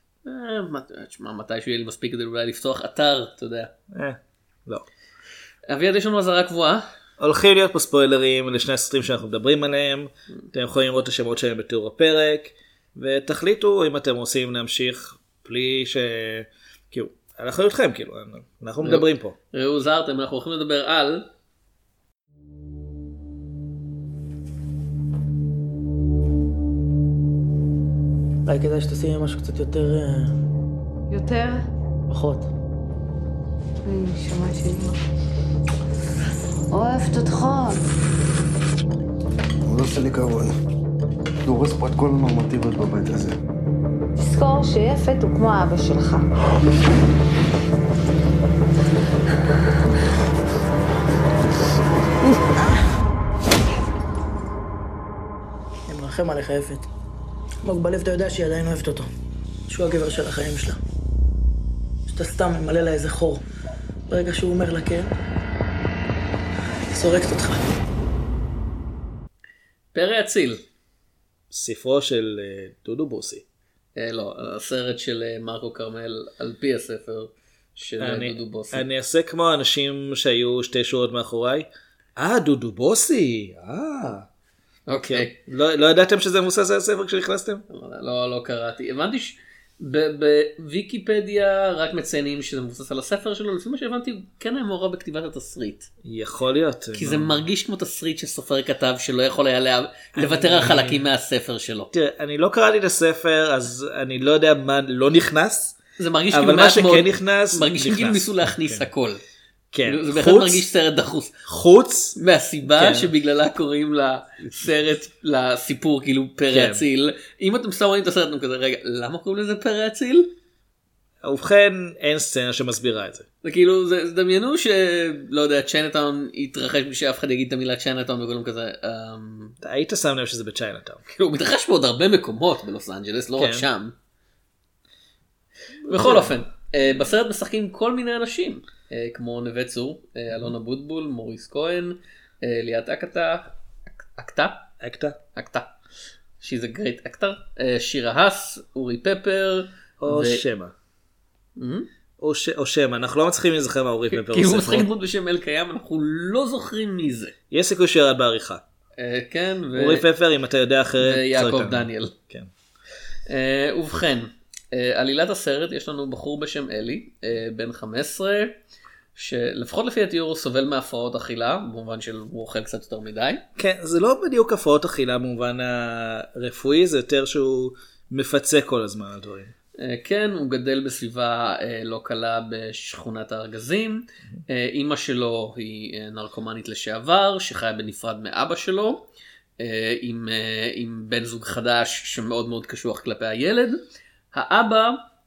אה, מה- תשמע, מתישהו יהיה לי מספיק כדי אולי לפתוח אתר, אתה יודע. אה, לא. אביעד, יש לנו אזהרה קבועה. הולכים להיות פה ספוילרים לשני הסרטים שאנחנו מדברים עליהם, אתם יכולים לראות את השמות שלהם בתיאור הפרק, ותחליטו אם אתם רוצים להמשיך בלי ש... כאילו, על אחריותכם, כאילו, אנחנו לא. מדברים פה. ראו זהרתם, אנחנו הולכים לדבר על... אולי כדאי שתשימי משהו קצת יותר... אה, יותר? פחות. אני שומעת שאני אוהבת אותך. הוא לא עושה לי כבוד. הוא הורס פה את כל הנורמטיביות בבית הזה. תזכור שיפת הוא כמו אבא שלך. אני מרחם עליך, יפת. עמוק בלב אתה יודע שהיא עדיין אוהבת אותו. שהוא הגבר של החיים שלה. שאתה סתם ממלא לה איזה חור. ברגע שהוא אומר לה כן, היא סורקת אותך. פרא אציל. ספרו של אה, דודו בוסי. אה, לא, הסרט של אה, מרקו כרמל על פי הספר של אה, אני- דודו בוסי. אני אעשה כמו האנשים שהיו שתי שורות מאחוריי. אה, דודו בוסי, אה. אוקיי. לא לא ידעתם שזה מבוסס על הספר כשנכנסתם? לא, לא קראתי. הבנתי ש... ב- בוויקיפדיה רק מציינים שזה מבוסס על הספר שלו, לפי מה שהבנתי הוא כן היה מעורב בכתיבת התסריט. יכול להיות. אה, כי זה מרגיש כמו תסריט שסופר כתב שלא יכול היה לה- לוותר על חלקים מהספר שלו. תראה, אני לא קראתי את הספר, אז אני לא יודע מה לא נכנס. זה מרגיש אבל כאילו מה מעט שכן מאוד- נכנס, מרגיש כאילו נכנס. ניסו להכניס כן. הכל. כן, זה בהחלט חוץ, מרגיש סרט דחוס. חוץ, מהסיבה כן. שבגללה קוראים לסרט, לסיפור כאילו פרא כן. אציל. אם אתם סתם רואים את הסרט אתם כזה רגע למה קוראים לזה פרא אציל? ובכן, אין סצנה שמסבירה את זה. זה כאילו זה זה דמיינו שלא יודע צ'יינטאון יתרחש בלי שאף אחד יגיד את המילה צ'יינטאון וכולם כזה אמ, אתה היית שם לב שזה בצ'יינאטאון. כאילו הוא מתרחש בעוד הרבה מקומות בלוס אנג'לס לא רק כן. שם. בכל אופן אה, בסרט משחקים כל מיני אנשים אה, כמו נווה צור אה, אלון אבוטבול מוריס כהן אה, ליאת אקטה אקטה הקטע? אקטה. She's a great actor אה, שירה האס אורי פפר. או ו- שמא. מ? או ש- או שמא, אנחנו לא מצליחים להיזכר מה אורי פפר כי כאילו, הוא עושה משחק פה. דמות בשם אל קיים אנחנו לא זוכרים מי זה. יש סיכוי שירד בעריכה. אה, כן. ו- אורי פפר, אם אתה יודע אחרת, ויעקב צועק לנו. דניאל. כן. אה, ובכן, אה, עלילת הסרט יש לנו בחור בשם אלי, אה, בן 15, שלפחות לפי התיאור הוא סובל מהפרעות אכילה, במובן של הוא אוכל קצת יותר מדי. כן, זה לא בדיוק הפרעות אכילה במובן הרפואי, זה יותר שהוא מפצה כל הזמן על דברים. אה, כן, הוא גדל בסביבה אה, לא קלה בשכונת הארגזים. Mm-hmm. אה, אימא שלו היא אה, נרקומנית לשעבר, שחיה בנפרד מאבא שלו, אה, עם, אה, עם בן זוג חדש שמאוד מאוד קשוח כלפי הילד. האבא